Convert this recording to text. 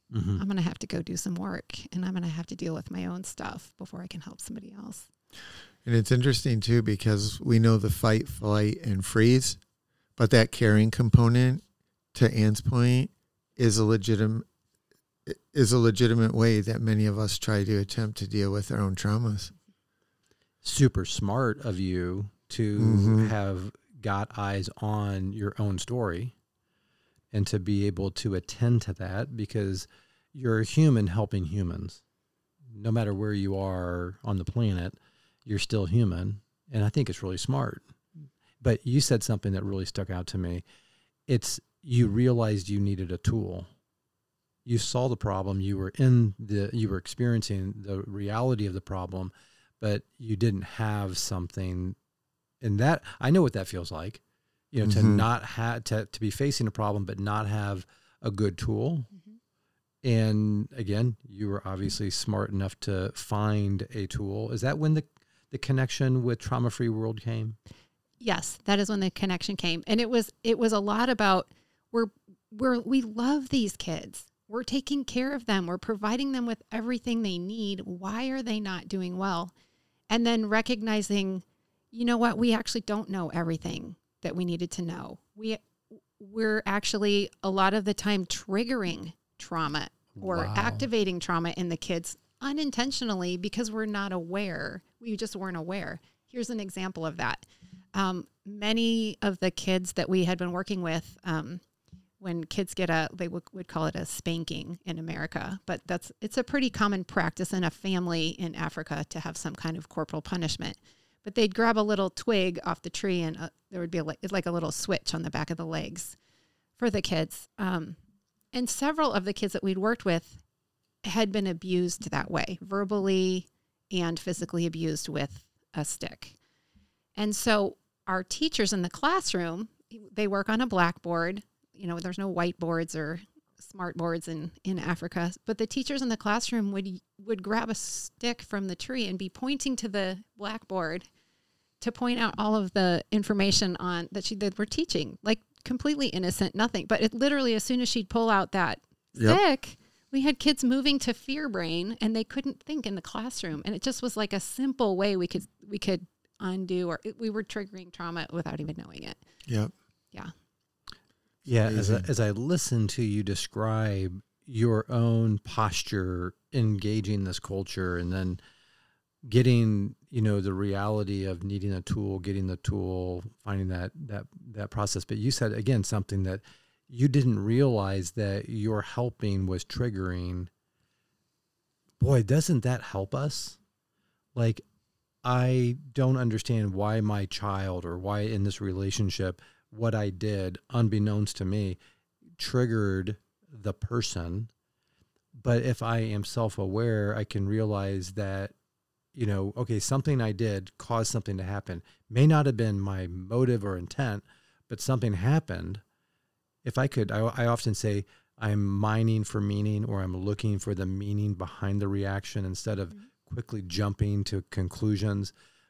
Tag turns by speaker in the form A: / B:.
A: hmm
B: I'm going to have to go do some work and I'm going to have to deal with my own stuff before I can help somebody else.
C: And it's interesting too because we know the fight, flight, and freeze, but that caring component, to Anne's point, is a legitimate is a legitimate way that many of us try to attempt to deal with our own traumas.
A: Super smart of you to
C: Mhm.
A: have got eyes on your own story and to be able to attend to that because you're a human helping humans. No matter where you are on the planet, you're still human. And I think it's really smart. But you said something that really stuck out to me. It's you realized you needed a tool. You saw the problem, you were in the you were experiencing the reality of the problem, but you didn't have something and that I know what that feels like. You know, to
C: Mhm.
A: not have to, to be facing a problem but not have a good tool. And again, you were obviously smart enough to find a tool. Is that when the the connection with Trauma Free World came?
B: Yes, that is when the connection came. And it was it was a lot about we're we're we love these kids. We're taking care of them. We're providing them with everything they need. Why are they not doing well? And then recognizing, you know what, we actually don't know everything that we needed to know. We we're actually a lot of the time triggering trauma or
A: Wow.
B: activating trauma in the kids unintentionally because we're not aware. We just weren't aware. Here's an example of that. Um, many of the kids that we had been working with, um, when kids get a, they would, would call it a spanking in America, but that's it's a pretty common practice in a family in Africa to have some kind of corporal punishment. But they'd grab a little twig off the tree, and uh, there would be a, it's like a little switch on the back of the legs for the kids. Um, and several of the kids that we'd worked with had been abused that way, verbally and physically abused with a stick. And so our teachers in the classroom, they work on a blackboard. You know, there's no whiteboards or smart boards in, in Africa, but the teachers in the classroom would would grab a stick from the tree and be pointing to the blackboard to point out all of the information on that she that we're teaching, like completely innocent, nothing. But it literally, as soon as she'd pull out that
C: Yep.
B: sick. We had kids moving to fear brain and they couldn't think in the classroom. And it just was like a simple way we could we could undo or we were triggering trauma without even knowing it.
C: Yep.
A: Yeah, yeah as I, as I listen to you describe your own posture engaging this culture and then getting, you know, the reality of needing a tool, getting the tool, finding that that that process. But you said again something that you didn't realize that your helping was triggering. Boy, doesn't that help us? Like I don't understand why my child or why in this relationship what I did, unbeknownst to me, triggered the person. But if I am self aware, I can realize that, you know, okay, something I did caused something to happen. May not have been my motive or intent, but something happened. If I could, I, I often say, I'm mining for meaning or I'm looking for the meaning behind the reaction instead of mm-hmm. quickly jumping to conclusions.